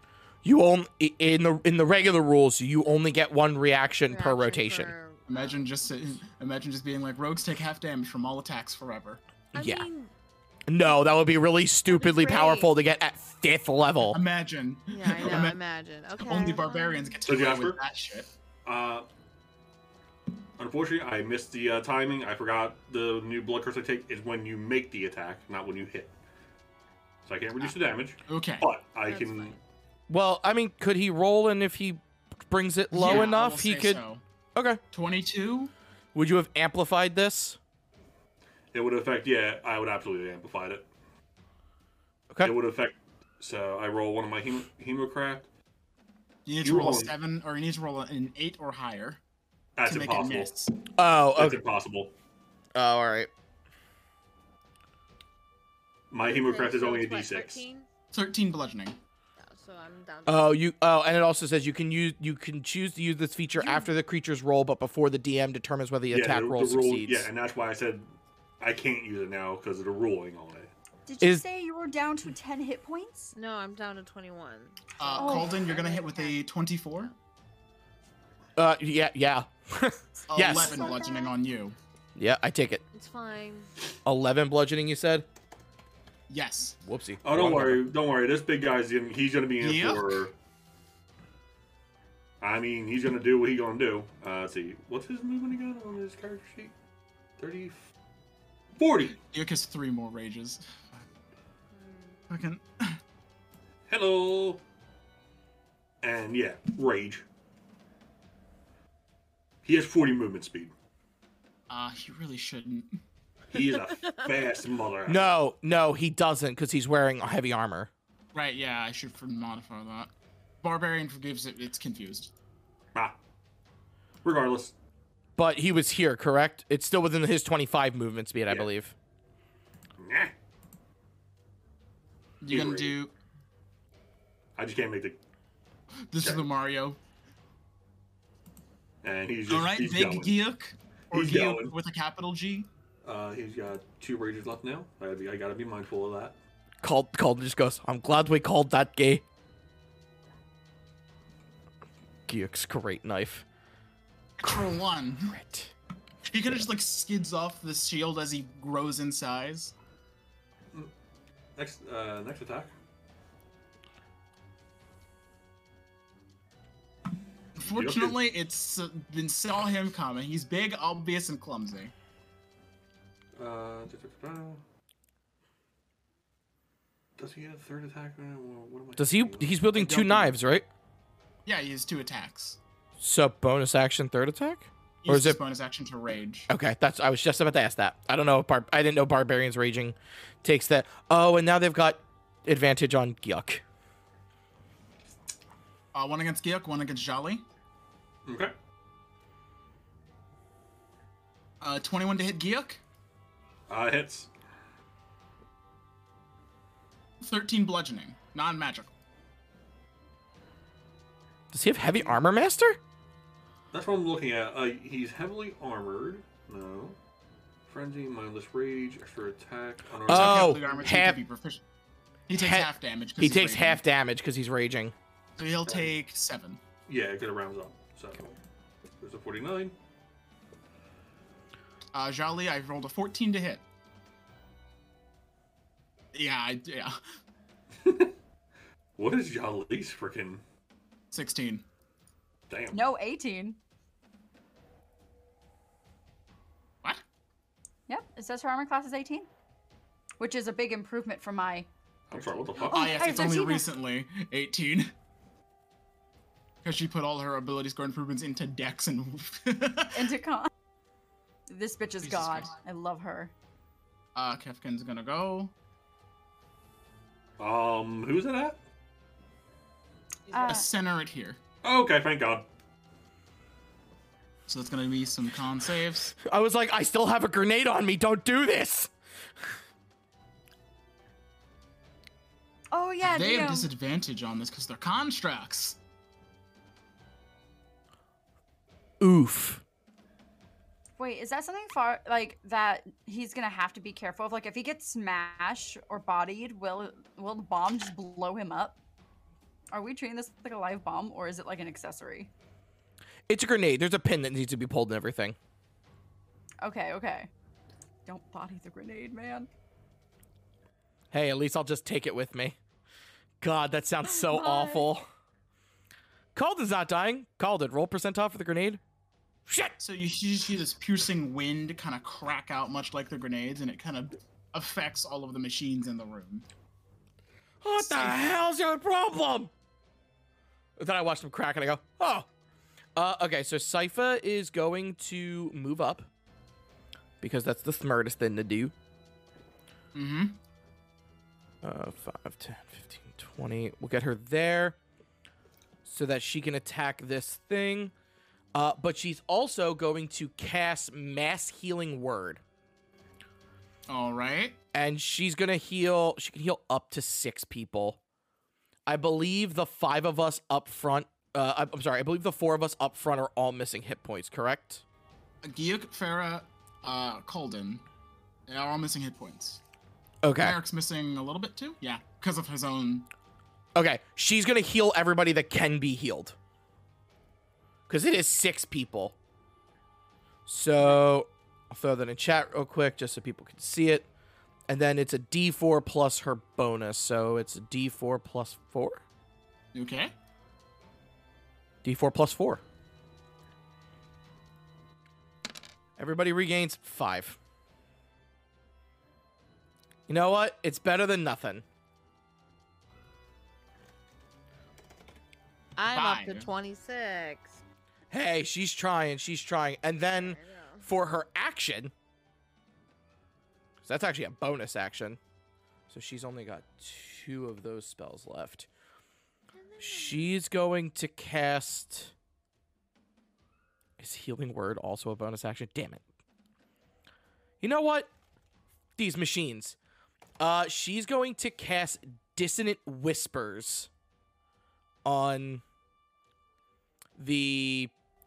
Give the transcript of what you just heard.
You only in the in the regular rules, you only get one reaction, per Reaction rotation. for- Imagine just si- imagine just being like rogues take half damage from all attacks forever. I Yeah. mean, No, that would be really stupidly great. powerful to get at fifth level. Imagine. yeah, I know. Ima- imagine. Okay. um, Only fine. barbarians get So to play Jasper? with that shit. Uh, unfortunately, I missed the uh, timing. I forgot the new blood curse I take is when you make the attack, not when you hit. So I can't reduce the damage, Okay. but I Ah. That's can. fine. Well, I mean, could he roll and if he brings it low Yeah, I will enough, he say could so. Okay. 22. Would you have amplified this? It would affect. Yeah, I would absolutely amplify it. Okay. It would affect. So I roll one of my hemo, hemocraft. You need to You roll a roll- 7 or you need to roll an 8 or higher That's to make it impossible. miss. Oh, That's okay. impossible. Oh, all right. My Okay, hemocraft is so only a it's what, d6. 13? 13 bludgeoning. Yeah, so I'm down. to- Oh, you. Oh, and it also says you can use you can choose to use this feature after the creature's roll, but before the DM determines whether the attack the- roll the rule- succeeds. Yeah, and that's why I said I can't use it now because of the ruling on it. Did you Is- say you were down to ten hit points? No, I'm down to 21. Uh, Oh. Calden, you're going to hit with a 24. Uh, yeah, yeah, Yes. Eleven bludgeoning on you. yeah. I take it. It's fine. Eleven bludgeoning. You said. Yes. Whoopsie. Oh, Wrong don't number. worry, don't worry. This big guy's in. He's gonna be in Yep. for. I mean, he's gonna do what he's gonna do. Uh, let's see, what's his movement again on his character sheet? 30, 40. Duke has three more rages. Fucking. Hello. And yeah, rage. He has forty movement speed. Ah, he really shouldn't. He is a fast mother. No, no, he doesn't, because he's wearing heavy armor. Right? Yeah, I should for- modify that. Barbarian forgives it. It's confused. Ah. Regardless, But he was here, correct? It's still within his 25 movement speed, I Yeah. believe. nah, You're gonna Rage. do. I just can't make the. This is Okay. the Mario. And he's just. All right, he's going. big Duke or He's Duke going. with a capital G. Uh, he's got two rages left now. I, I gotta be mindful of that. Called, called just goes, I'm glad we called that gay. Geek's great knife. Extra one. Right. He kind of just like skids off the shield as he grows in size. Next, uh, next attack. Fortunately, it's uh, been saw him coming. He's big, obvious, and clumsy. Uh, da-da-da-da. does he get a third attack? Uh, What am I Does he? thinking of? He's wielding two don't- knives, right? Yeah, he has two attacks. So bonus action, third attack? Or Use is his it- bonus action to rage? Okay, that's. I was just about to ask that. I don't know. If bar- I didn't know barbarians raging takes that. Oh, and now they've got advantage on Gyuk. Uh, one against Geok, one against Jolly. Okay. Uh, 21 to hit Geok. Uh, hits. 13 bludgeoning, non-magical. Does he have heavy armor, master? That's what I'm looking at. Uh, he's heavily armored. No. Frenzy, mindless rage, extra attack. unarmed So Oh, calculate armor, so he could half- be proficient. He takes he- half damage. 'cause He he's takes raging. half damage because he's raging. So he'll take seven. attack. Yeah, it could have rounds up. So there's a 49. Uh, Jolly, I rolled a 14 to hit. Yeah, I, yeah, What is Jolly's freaking 16. damn? No, 18. What? Yep, it says her armor class is 18, which is a big improvement from my. I'm sorry. What the fuck? Ah, yes, I it's only 13. recently 18. Because she put all her ability score improvements into Dex and. Into con. This bitch is Jesus god. Christ. I love her. uh, Kefkin's gonna go. Um, who's it at? Uh, Uh, center it here. Oh, okay, thank God. So it's gonna be some con saves. I was like, I still have a grenade on me. Don't do this. oh, yeah, they have Neo. disadvantage on this because they're constructs. Oof. Wait, is that something far like that he's gonna have to be careful of? Like if he gets smashed or bodied, will will the bomb just blow him up? Are we treating this like a live bomb or is it like an accessory? It's a grenade. There's a pin that needs to be pulled and everything. Okay, okay. Don't body the grenade, man. Hey, at least I'll just take it with me. God, that sounds so Why? awful. Calden's not dying. Calden, roll percentile for the grenade. Shit! So you see- you see this piercing wind kind of crack out, much like the grenades, and it kind of affects all of the machines in the room. What the hell's your problem? Then I watched him crack and I go, oh. Uh, okay, so Sypha is going to move up because that's the smartest thing to do. Mm-hmm. Uh, 5, 10, 15, 20. We'll get her there so that she can attack this thing. Uh, but she's also going to cast Mass Healing Word. All right. And she's going to heal. She can heal up to six people. I believe the five of us up front. Uh, I'm- I'm sorry. I believe the four of us up front are all missing hit points, correct? Geok, Farah, uh, Calden, they are all missing hit points. Okay. Eric's missing a little bit too. Yeah, because of his own. Okay, she's gonna heal everybody that can be healed. because it is six people. So I'll throw that in chat real quick just so people can see it. And then it's a D4 plus her bonus, so it's a D4 plus four, Okay. D4 plus four. Everybody regains five. You know what? It's better than nothing. I'm up to Fine. 26. Hey, she's trying, she's trying. And then I know. for her action. So that's actually a bonus action. So she's only got two of those spells left. She's going to cast. Is Healing Word also a bonus action? Damn it. You know what? These machines. Uh, she's going to cast Dissonant Whispers on the